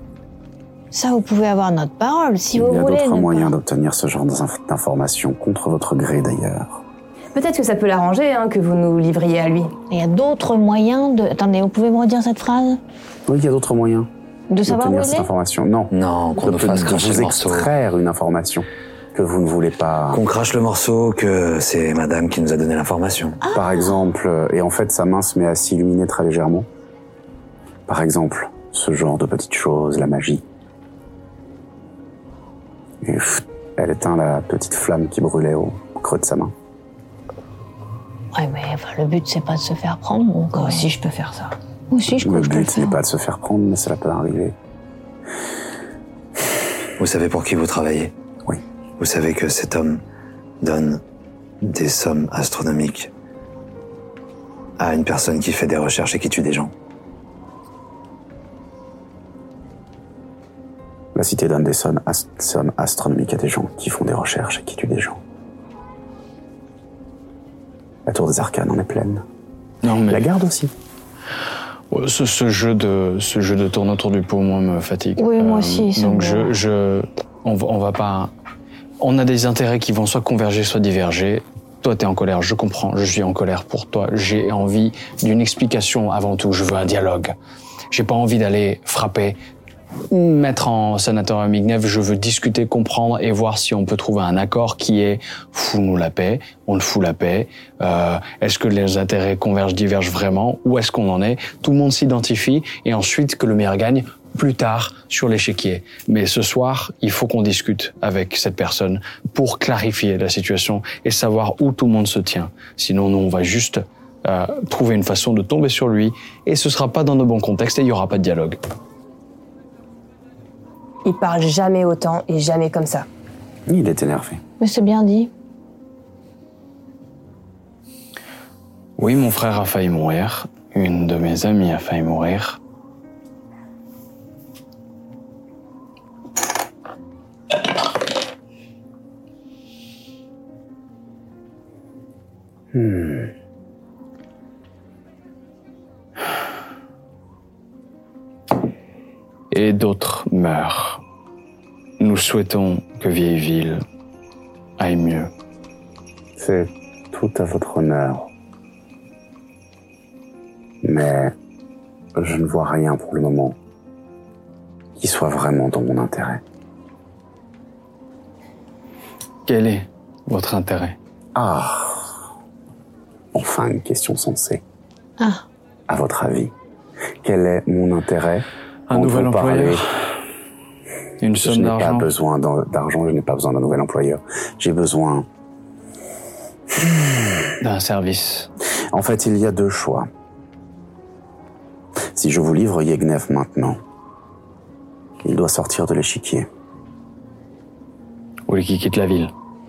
Ça, vous pouvez avoir notre parole si vous Il y a voulez. d'autres ne moyens d'obtenir ce genre d'inf- d'informations, contre votre gré d'ailleurs. Peut-être que ça peut l'arranger, hein, que vous nous livriez à lui. Il y a d'autres moyens de. Attendez, vous pouvez me redire cette phrase Oui, il y a d'autres moyens De savoir où d'obtenir il cette est information. Non, non qu'on nous fasse cracher le vous morceau. extraire une information que vous ne voulez pas. Qu'on crache le morceau, que c'est madame qui nous a donné l'information. Par Ah. exemple, euh, et en fait sa main se met à s'illuminer très légèrement. Par exemple, ce genre de petites choses, la magie. Et pff, elle éteint la petite flamme qui brûlait au creux de sa main. Ouais, mais enfin, Eh ben, le but, c'est pas de se faire prendre. Donc, euh, si je peux faire ça. Aussi, je le crois que je peux le but n'est faire. pas de se faire prendre, mais cela peut arriver. Vous savez pour qui vous travaillez Oui. Vous savez que cet homme donne des sommes astronomiques à une personne qui fait des recherches et qui tue des gens. La cité donne des sommes, as- sommes astronomiques à des gens qui font des recherches et qui tuent des gens. La tour des arcanes en est pleine. Non, mais... La garde aussi. Ouais, Ce, ce jeu de ce jeu de tourne autour du pot, moi, me fatigue. Euh, Oui, moi aussi, ça Donc me- je, je on, va- on va pas. On a des intérêts qui vont soit converger, soit diverger. Toi, t'es en colère, je comprends. Je suis en colère pour toi. J'ai envie d'une explication avant tout. Je veux un dialogue. J'ai pas envie d'aller frapper, mettre en sanatorium Ignev. Je veux discuter, comprendre et voir si on peut trouver un accord qui est fous-nous la paix, on le fout la paix. Euh, est-ce que les intérêts convergent, divergent vraiment Où est-ce qu'on en est Tout le monde s'identifie et ensuite que le meilleur gagne plus tard sur l'échiquier. Mais ce soir, il faut qu'on discute avec cette personne pour clarifier la situation et savoir où tout le monde se tient. Sinon, nous, on va juste euh, trouver une façon de tomber sur lui et ce sera pas dans de bons contextes et il y aura pas de dialogue. Il parle jamais autant et jamais comme ça. Il est énervé. Mais c'est bien dit. Oui, mon frère a failli mourir. Une de mes amies a failli mourir. Hmm. Et d'autres meurent. Nous souhaitons que Vieilleville aille mieux. C'est tout à votre honneur. Mais je ne vois rien pour le moment qui soit vraiment dans mon intérêt. Quel est votre intérêt Ah Enfin, une question sensée. Ah. À votre avis, quel est mon intérêt Un quand nouvel vous parlez- employeur. Une je somme n'ai pas d'argent. besoin d'en- d'argent, je n'ai pas besoin d'un nouvel employeur. J'ai besoin d'un service. En fait, il y a deux choix. Si je vous livre Yegnev maintenant, il doit sortir de l'échiquier. Ou qui quitte la ville.